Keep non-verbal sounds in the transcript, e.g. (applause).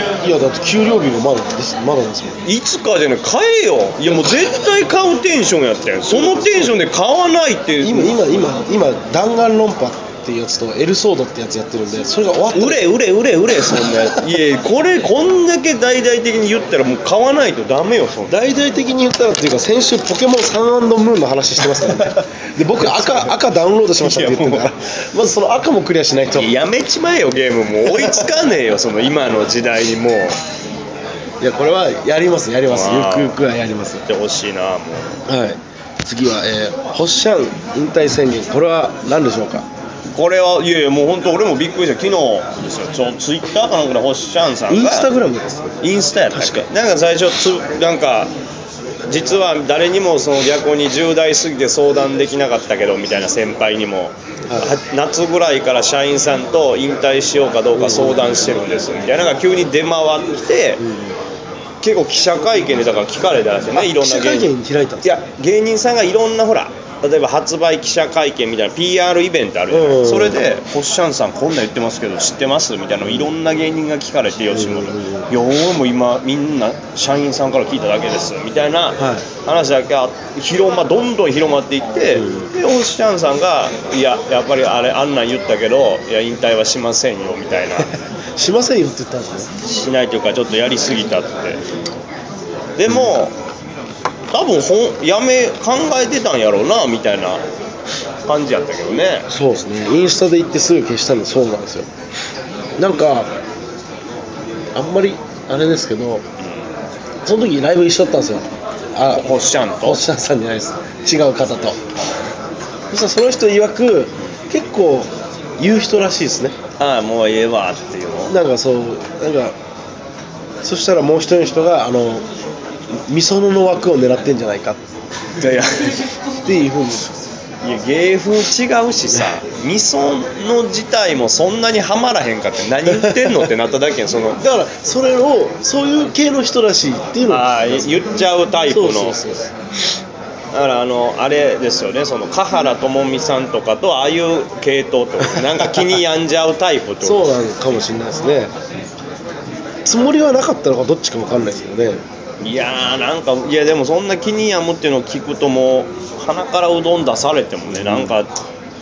いやだって給料日がまだですまだですもんいつかじゃない買えよいやもう絶対買うテンションやったよそのテンションで買わないって今今今今弾丸論破っていうやつとエルソードってやつやってるんでそれが終わったら売れ売れ売れ売れそんなやついやいやこれこんだけ大々的に言ったらもう買わないとダメよそんな大々的に言ったらっていうか先週ポケモンサンムーンの話してますからね (laughs) で僕赤赤ダウンロードしましたって言ってるからいやもまずその赤もクリアしないとやめちまえよゲームもう追いつかねえよその今の時代にもういやこれはやりますやりますゆあーくゆくはやりますやってほしいなもうはい次は、えー、ホッシャン引退宣言これは何でしょうかこれはいやいやもう本当俺もびっくりした昨日ですよちょツイッターかなんかでホッシャンさんイがンスタグラムですインスタやったっけなんか最初つなんか実は誰にもその逆に10代過ぎて相談できなかったけどみたいな先輩にも、は夏ぐらいから社員さんと引退しようかどうか相談してるんですみたいななんか急に出回って、結構記者会見でだから聞かれたらしいねいろんな記者会見開いたんいですかや芸人さんがいろんなほら例えば発売記者会見みたいな PR イベントあるじゃないうんそれで「ホッシャンさんこんなん言ってますけど知ってます?」みたいなのいろんな芸人が聞かれて吉本うんいや俺も今みんな社員さんから聞いただけです」みたいな話だけあ広まどんどん広まっていってうんでホッシャンさんが「いややっぱりあれあんなん言ったけどいや引退はしませんよ」みたいなしませんよって言ったんですねしないというかちょっとやりすぎたってでも多分ほんやめ考えてたんやろうなみたいな感じやったけどねそうですねインスタで行ってすぐ消したんでそうなんですよなんかあんまりあれですけどその時ライブ一緒だったんですよあホッシャンと星野さんじゃないです違う方とそしたらその人曰く結構言う人らしいですねああもうええわっていうのなんかそうなんかそしたらもう一人の人があのみそのの枠を狙ってんじゃないかいやいやっていうふうにいや芸風違うしさ味噌の自体もそんなにはまらへんかって何言ってんのってなっただけや (laughs) んそのだからそれをそういう系の人らしいっていうのをああ言っちゃうタイプのそうそうそうだからあのあれですよねその華原朋美さんとかとああいう系統ってことなんか気に病んじゃうタイプってことそうなのかもしれないですねつもりはなかったのかどっちか分かんないですけどねいやーなんかいやでもそんな気に病むっていうのを聞くともう鼻からうどん出されてもねなんか